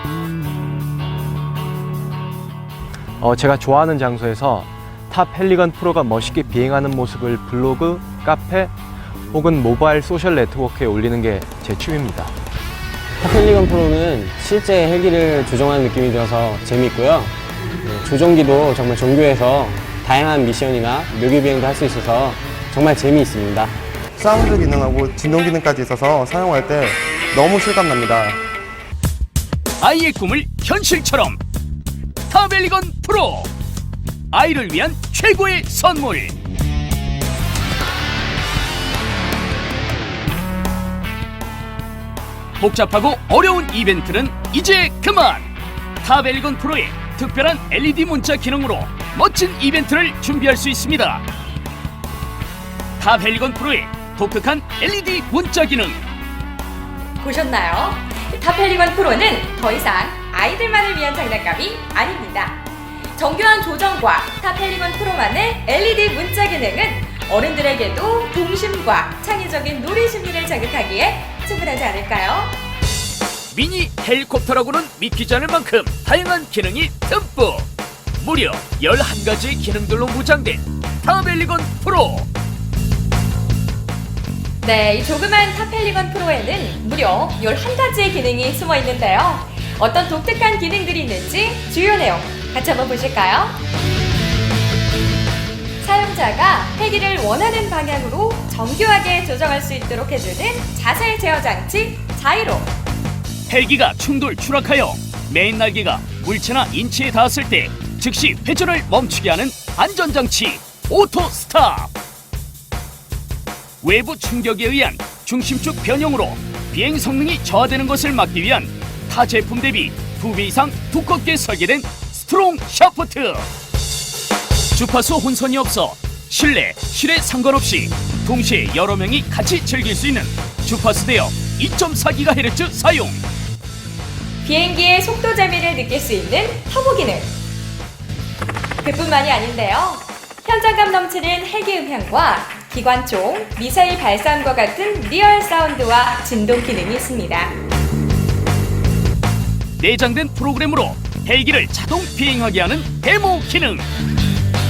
어, 제가 좋아하는 장소에서 탑 헬리건 프로가 멋있게 비행하는 모습을 블로그, 카페 혹은 모바일 소셜 네트워크에 올리는 게 제 취미입니다. 타 펠리건 프로는 실제 헬기를 조종하는 느낌이 들어서 재미있고요. 네, 조종기도 정말 정교해서 다양한 미션이나 묘기 비행도 할 수 있어서 정말 재미있습니다. 사운드 기능하고 진동 기능까지 있어서 사용할 때 너무 실감납니다. 아이의 꿈을 현실처럼 타벨리건 프로. 아이를 위한 최고의 선물. 복잡하고 어려운 이벤트는 이제 그만. 타벨리건 프로의 특별한 LED 문자 기능으로 멋진 이벤트를 준비할 수 있습니다. 타벨리건 프로의 독특한 LED 문자 기능. 보셨나요? 타펠리건 프로는 더 이상 아이들만을 위한 장난감이 아닙니다. 정교한 조정과 타펠리건 프로만의 LED 문자 기능은 어른들에게도 동심과 창의적인 놀이 심리를 자극하기에 충분하지 않을까요? 미니 헬리콥터라고는 믿기지 않을 만큼 다양한 기능이 듬뿍 무려 11가지의 기능들로 무장된 타벨리건 프로 네, 이 조그만 타펠리건 프로에는 무려 11가지의 기능이 숨어 있는데요. 어떤 독특한 기능들이 있는지 주요 내용 같이 한번 보실까요? 사용자가 헬기를 원하는 방향으로 정교하게 조정할 수 있도록 해주는 자세 제어 장치 자이로 헬기가 충돌 추락하여 메인 날개가 물체나 인체에 닿았을 때 즉시 회전을 멈추게 하는 안전장치 오토 스탑 외부 충격에 의한 중심축 변형으로 비행 성능이 저하되는 것을 막기 위한 타 제품 대비 두배 이상 두껍게 설계된 스트롱 샤프트 주파수 혼선이 없어 실내, 실외 상관없이 동시에 여러 명이 같이 즐길 수 있는 주파수 대역 2.4GHz 사용 비행기의 속도 재미를 느낄 수 있는 터보 기능. 그뿐만이 아닌데요. 현장감 넘치는 헬기 음향과 기관총, 미사일 발사함과 같은 리얼 사운드와 진동 기능이 있습니다. 내장된 프로그램으로 헬기를 자동 비행하게 하는 데모 기능.